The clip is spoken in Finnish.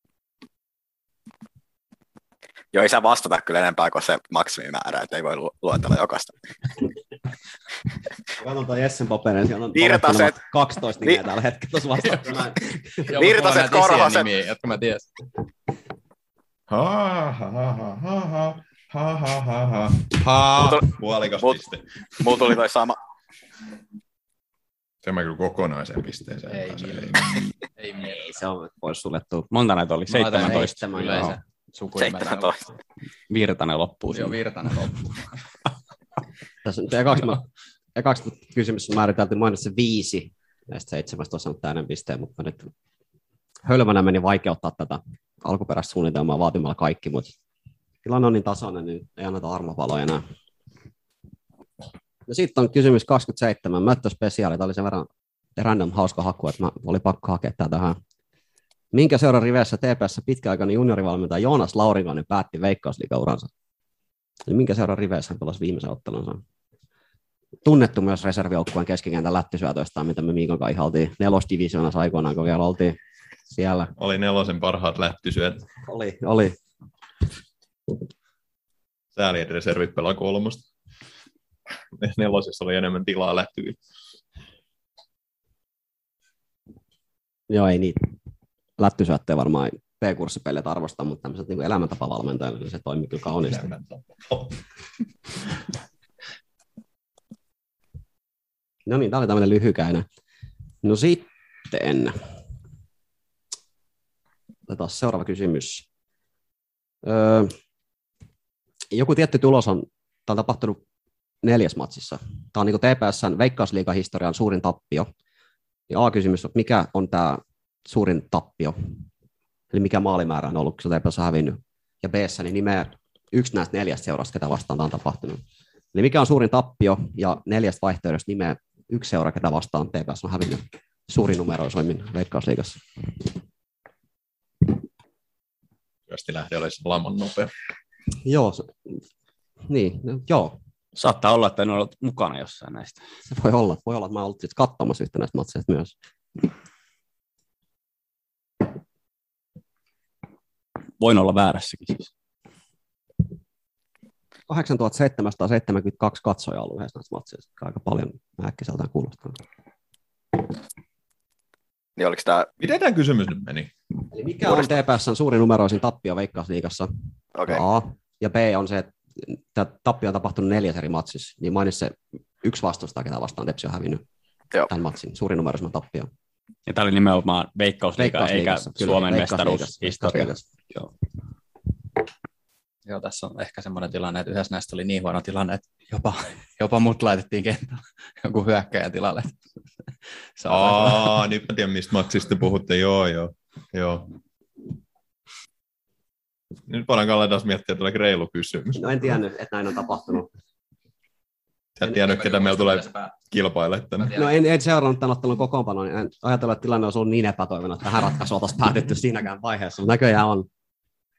Joo, ei saa vastata kyllä enempää kuin se maksimimäärä, että ei voi lu- luetella jokaista. Katsotaan Jessen papereen, siellä on Virtaset. valehtelematta 12 nimeä Vi- tällä hetkellä tuossa vastaan. Joo, mutta mulla on näitä Korhoset. isiä nimiä, Jotka mä tiesin. Ha, ha, ha, ha, ha, ha. Ha, ha, ha, ha. Ha, Mut- puolikas mut- piste. Mulla tuli toi sama. Sen mä kyllä kokonaisen pisteeseen. Ei pääsen. niin. millään. Ei mielessä. Se on pois suljettu. Monta näitä oli? Mä laitan 17. seitsemän Joo. yleensä. Sukuimen. 17. Virtanen Joo, loppuu sinne. Virtanen loppu. Tässä nyt ekaksi, mä, ekaksi kysymys määriteltiin mainitsen viisi näistä seitsemästä on saanut täyden pisteen, mutta nyt hölmänä meni vaikeuttaa tätä alkuperäistä suunnitelmaa vaatimalla kaikki, mutta tilanne on niin tasainen, niin ei anneta armopaloja enää. No sitten on kysymys 27, Möttö Spesiaali, tämä oli sen verran random hauska haku, että mä oli pakko hakea tää tähän. Minkä seuran riveissä TPS pitkäaikainen juniorivalmentaja Joonas Laurikainen päätti veikkausliikauransa? Eli minkä seuran riveissä hän pelasi viimeisen ottelunsa? tunnettu myös reservijoukkueen keskikentän lättysyötöistä, mitä me Miikon kanssa ihailtiin nelosdivisioonassa aikoinaan, kun vielä oltiin siellä. Oli nelosen parhaat lähtisyöt. Oli. Oli. Sääli, että reservit pelaa kolmosta. Nelosessa oli enemmän tilaa lähtyä. Joo, ei niitä lättysyöttejä varmaan P-kurssipelejä arvostaa, mutta tämmöiset niin elämäntapavalmentajille, niin se toimii kyllä kauniisti. No niin, tämä oli tämmöinen lyhykäinen. No sitten. Otetaan seuraava kysymys. Öö, joku tietty tulos on, tämä on tapahtunut neljäs matsissa. Tämä on niin TPSn veikkausliigahistorian suurin tappio. Ja A-kysymys on, mikä on tämä suurin tappio? Eli mikä maalimäärä on ollut, kun se TPS on hävinnyt? Ja b niin nimeä yksi näistä neljästä seurasta, ketä vastaan tämä on tapahtunut. Eli mikä on suurin tappio ja neljästä vaihtoehdosta nimeä yksi seura, ketä vastaan TPS on hävinnyt suurin numeroisoimmin Veikkausliigassa. Kyösti lähde olisi laman nopea. Joo, se, niin, no, joo, Saattaa olla, että en ole ollut mukana jossain näistä. se voi olla. Voi olla, että mä oon ollut sit katsomassa yhtä näistä matseista myös. Voin olla väärässäkin siis. 8772 katsojaa on ollut yhdessä näistä matseista. Aika paljon äkkiseltään kuulostaa. Niin oliko tämä, Miten tämä kysymys nyt meni? Eli mikä on TPSn suurin numeroisin tappio Veikkausliigassa? okei. Okay. A. Ja B on se, että tämä tappio on tapahtunut neljäs eri matsissa. Niin mainitsi se yksi vastustaja, ketä vastaan Tepsi on hävinnyt Joo. tämän matsin. Suurin numeroisimman tappio. Ja tämä oli nimenomaan Veikkausliiga, eikä Veikkausliigassa, kyllä, Suomen Veikkausliigassa, mestaruushistoria. Veikkausliigassa. Joo, tässä on ehkä semmoinen tilanne, että yhdessä näistä oli niin huono tilanne, että jopa, jopa mut laitettiin kentällä joku hyökkäjä tilalle. Saa Aa, nyt mä tiedän, mistä matsista puhutte. Joo, joo. joo. Nyt paljon aletaan miettiä, että tuleeko reilu kysymys. No en tiennyt, että näin on tapahtunut. Sä et tiennyt, ketä meillä tulee kilpailla tänne. No en, en seurannut tämän ottelun kokoonpanoa, niin en ajatella, että tilanne olisi ollut niin epätoivona, että tähän ratkaisuun oltaisiin päätetty siinäkään vaiheessa, mutta näköjään on.